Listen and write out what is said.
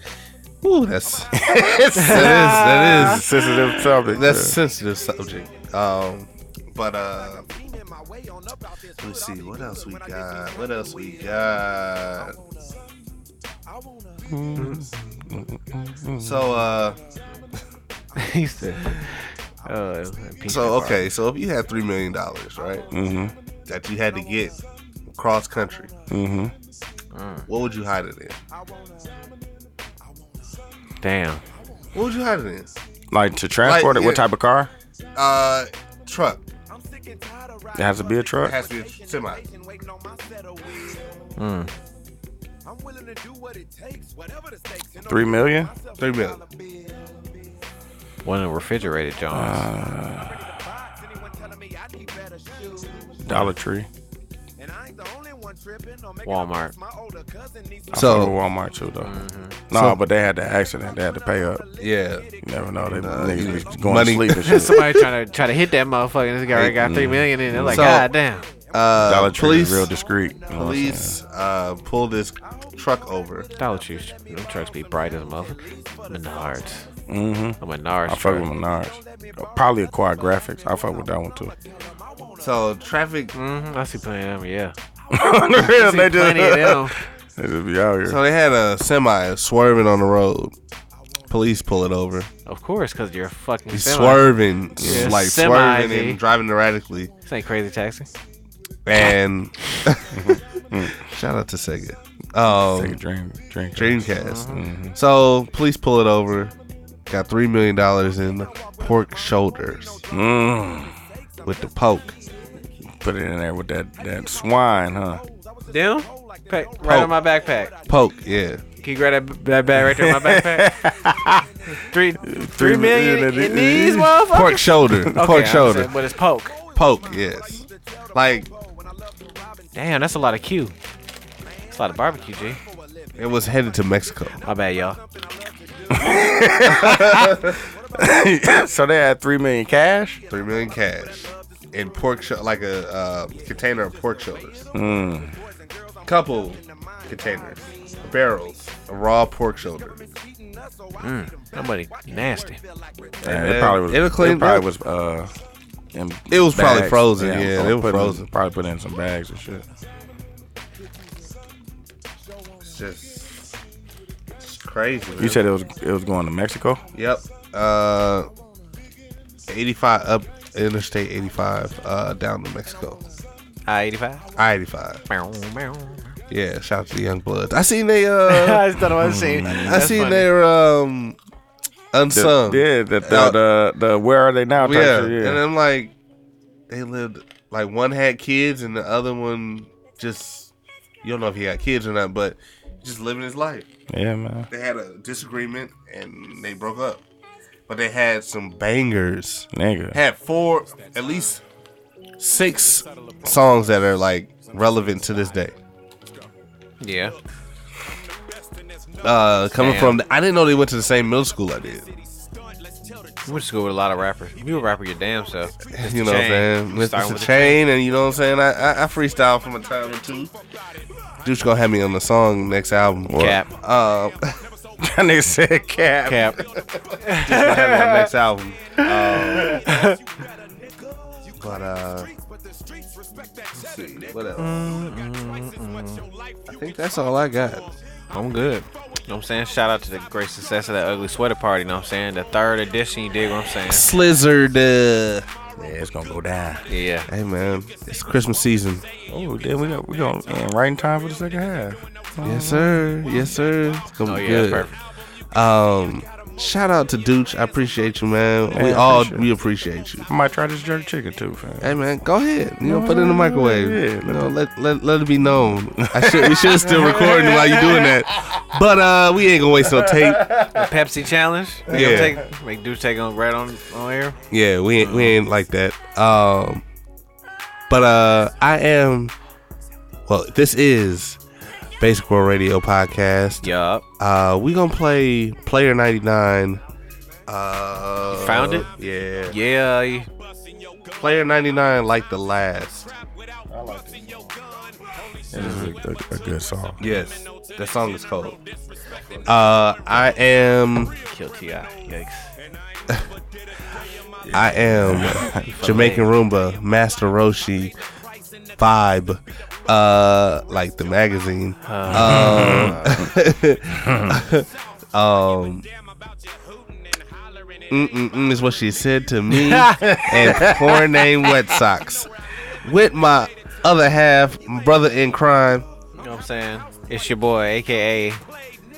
ooh, that's that is that is sensitive topic. That's a yeah. sensitive subject. Um, but uh, let me see. What else we got? What else we got? Hmm. So uh, he said, uh, impeachment so okay. So if you had three million dollars, right, Mm-hmm. that you had to get cross country, Mm-hmm. what would you hide it in? bar. Damn. What would you hide it in? Like to transport Like, it. yeah. What type of car? Uh, truck. It has to be a It truck. has to be a semi. Three million. Three million. One of the refrigerated Johns. Uh, Dollar Tree. Walmart. I So- Mm-hmm. so Walmart too though. No, So- but they had the accident. They had to pay up. Yeah. You never know. They Nah, you- niggas was going money. to sleep and shit. Somebody trying to try to hit that motherfucker. and This guy already got three million in. They're like, So- God damn. Uh, Dollar Tree police. is real discreet. you know what I'm police uh, pull this truck over. Dollar Trees. Them trucks be bright as a motherfucker. Menards. saying? Mhm. A Menards. I fuck truck. with Menards. Probably acquired graphics. I fuck with that one too. So traffic. Mm-hmm, I see plenty of them. Yeah, On the real, they just, plenty of them. they just be out here. So they had a semi swerving on the road. Police pull it over. Of course, because you're a fucking He's semi. swerving, Yeah. like Semi, swerving G. and driving erratically. This ain't crazy taxi. And shout out to Sega. Um, dream, dream, Dreamcast. Mm-hmm. So police pull it over. Got three million dollars in pork shoulders with the poke. mm, Put it in there with that that swine, huh? Damn. Pack, right Poke. on my backpack. Poke, yeah. Can you grab that, that bag right there on my backpack? three, three million in these motherfuckers. Pork shoulder. Okay, I pork shoulder. understand, But it's poke. Poke, yes. Like Damn, that's a lot of Q. That's a lot of barbecue, G. it was headed to Mexico. My bad, y'all. so they had three million cash. Three million cash. And pork sho- like a uh, container of pork shoulders. Hmm. Couple containers. Barrels. A raw pork shoulder. Somebody nasty. Yeah, it probably was. It'll clean it probably up. was. Uh, in It was probably bags. frozen, yeah, probably it was put in- frozen. probably put in some bags and shit. It's just it's crazy. You man. said it was it was going to Mexico. Yep. Uh, 85 up Interstate 85 uh, down to Mexico. I eighty five. I 85. Meow, meow. Yeah. Shout out to the Young Bloods. I seen they. Uh, I just don't know what to say. I seen their um, The- unsung. Yeah, the the, Uh, the the where are they now? Type yeah. shit, And yeah. I'm like, they lived like one had kids and the other one just you don't know if he got kids or not, but just living his life. yeah, man. They had a disagreement and they broke up, but they had some bangers. Nigga, had four, at least six songs that are like relevant to this day. Yeah. Uh, coming Damn. from, I didn't know they went to the same middle school I did. We went to school with a lot of rappers. You a rapper your damn self. you know what I'm saying? It's a chain, and you know what I'm saying. I, I, I freestyle from a time or two. Dude's gonna have me on the song next album. Cap. Uh, that nigga said cap. Cap. gonna have me on next album. Um, but uh, let's see, what else? I think that's all I got. I'm good. You know what I'm saying? Shout out to the great success of that ugly sweater party. You know what I'm saying? The third edition, you dig what I'm saying? Slizzard. Uh, Yeah, it's gonna go down. Yeah. Hey man, it's Christmas season. Oh, then we got we gonna and right in time for the second half. Yes sir, yes sir. It's gonna Oh, be yeah, that's good. perfect. Um, shout out to Dooch. I appreciate you, man. Man, we I all appreciate we appreciate you. I might try this jerk chicken too, fam. Hey man, go ahead. You know, put it in the microwave. Yeah, you let know, let, let let it be known. I should we should still recording while you doing that. But uh, we ain't gonna waste no tape. The Pepsi challenge. They Yeah. gonna Take, make dude take on right on, on air. Yeah, we ain't we ain't like that. Um, but uh, I am. Well, this is Basic World Radio podcast. Yup. Uh, we gonna play Player ninety nine. Uh, Found it? Yeah. Yeah. you- Player ninety nine, like the last. This is a, a, a good song. Yes, that song is cold. Uh, I am, Kill T.I. Yikes. I am Jamaican Roomba, Master Roshi, vibe, uh, like the magazine. Um, um, mm-mm-mm is what she said to me and poor name Wet Socks. With my other half, brother in crime, You know what I'm saying? It's your boy, aka